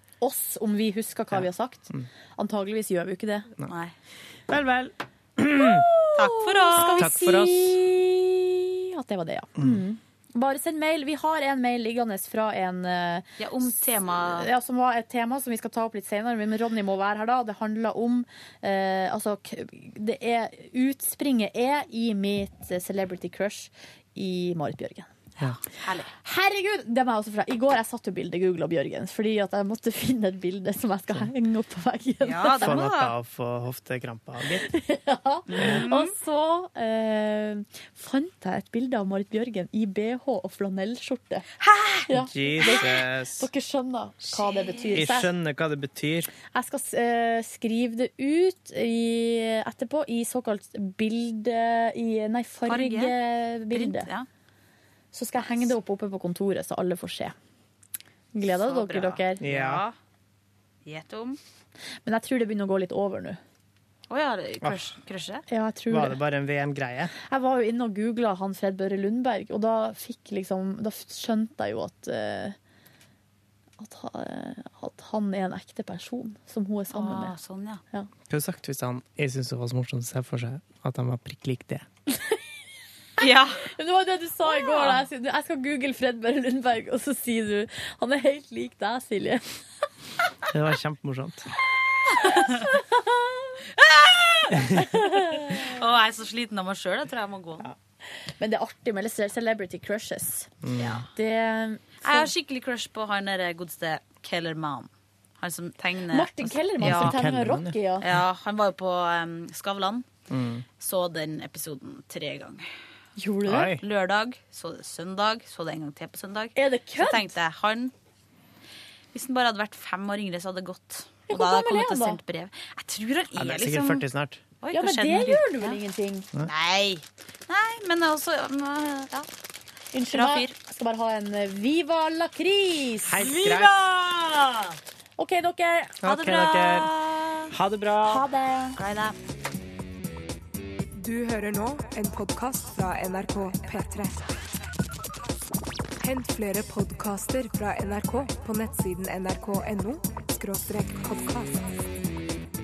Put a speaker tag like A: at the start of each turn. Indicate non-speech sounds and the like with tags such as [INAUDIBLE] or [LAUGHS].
A: Oss, om vi husker hva vi har sagt.
B: Mm.
A: Antageligvis gjør vi jo ikke det.
B: Nei.
A: Vel, vel.
C: Takk for oss.
A: Skal vi
B: Takk for oss.
A: si at det var det, ja.
B: Mm.
A: Mm. Bare send mail. Vi har en mail liggende fra en eh, s- Ja, som var et tema som vi skal ta opp litt senere, men Ronny må være her da. Det handler om eh, Altså, k- det er Utspringet er i mitt eh, celebrity crush i Marit Bjørgen.
B: Ja.
A: Herregud! Det må jeg også fra. I går jeg satt jo bildet Google og Bjørgens, fordi at jeg måtte [LAUGHS] finne et bilde som jeg
C: Sånn.
A: skal henge opp på veggen.
B: Få natta og få hoftekrampa. gitt.
A: [LAUGHS] Og så eh, fant jeg et bilde av Marit Bjørgen i BH og flanellskjorte. Hæ?! Ja.
B: Jesus.
A: Dere skjønner hva det betyr.
B: Jeg
A: Så jeg,
B: skjønner hva det betyr.
A: jeg skal eh, skrive det ut i, etterpå i såkalt bilde i, Nei,
C: Farge.
A: fargebilde. Så skal jeg henge det opp oppe på kontoret, så alle får se. Gleder
C: Så
A: dere
C: bra.
A: dere?
C: Ja. Gjett om.
A: Men jeg tror det begynner å gå litt over nå.
C: Å ja, det- crush- crushet?
A: Ja, jeg tror
B: Var det bare en VM-greie?
A: Jeg var jo inne og googla han Fred Børre Lundberg, og da, fikk liksom, da skjønte jeg jo at eh, at, ha- at han er en ekte person som hun er sammen
C: Ah,
A: med.
C: Sånn, ja.
B: Hva hadde sagt hvis han Jeg syns det var så morsomt å se for seg at han var prikk lik det.
C: [LAUGHS]
A: Ah. Men Det var det du sa i går. da. Jeg sier, Jeg skal google Fred Børre Lundberg, og så sier du han er helt lik deg, Silje.
B: Det var kjempemorsomt.
C: Å, jeg er så sliten av meg sjøl. Jeg tror jeg må gå.
A: Men det er artig med celebrity crushes. Det,
C: Jeg har skikkelig crush på han derre godeste Kellerman. Han som tegner
A: Martin Kellerman som tegner Kellerman, Rocky, ja.
C: ja. Han var jo på um, Skavlan. Så den episoden tre ganger.
A: Gjorde du det? Oi.
C: Lørdag, så det søndag, så det en gang til på søndag.
A: Er det
C: kødd? Så tenkte jeg, han Hvis han bare hadde vært fem år yngre, så hadde det gått. Og
A: Hvor
C: da hadde jeg
A: gammel er
C: kommet til å
A: han
C: sendt brev. Jeg tror han er,
B: Han er
C: liksom
B: sikkert 40 snart.
C: Oi,
A: ja,
C: hva
A: men
C: skjedde
A: det
C: med
A: gjør
C: gutten?
A: du vel ingenting?
C: Nei. Nei, men også mm, ja.
A: Unnskyld
C: Bra
A: meg,
C: fyr.
A: jeg skal bare ha en eh, Viva lakris!
B: Helt greit.
A: OK, dere. Ha
B: Ok,
A: det bra.
B: dere. Ha det bra.
A: Ha det.
D: Du hører nå en podkast fra NRK P3. Hent flere podkaster fra NRK på nettsiden nrk.no podkast.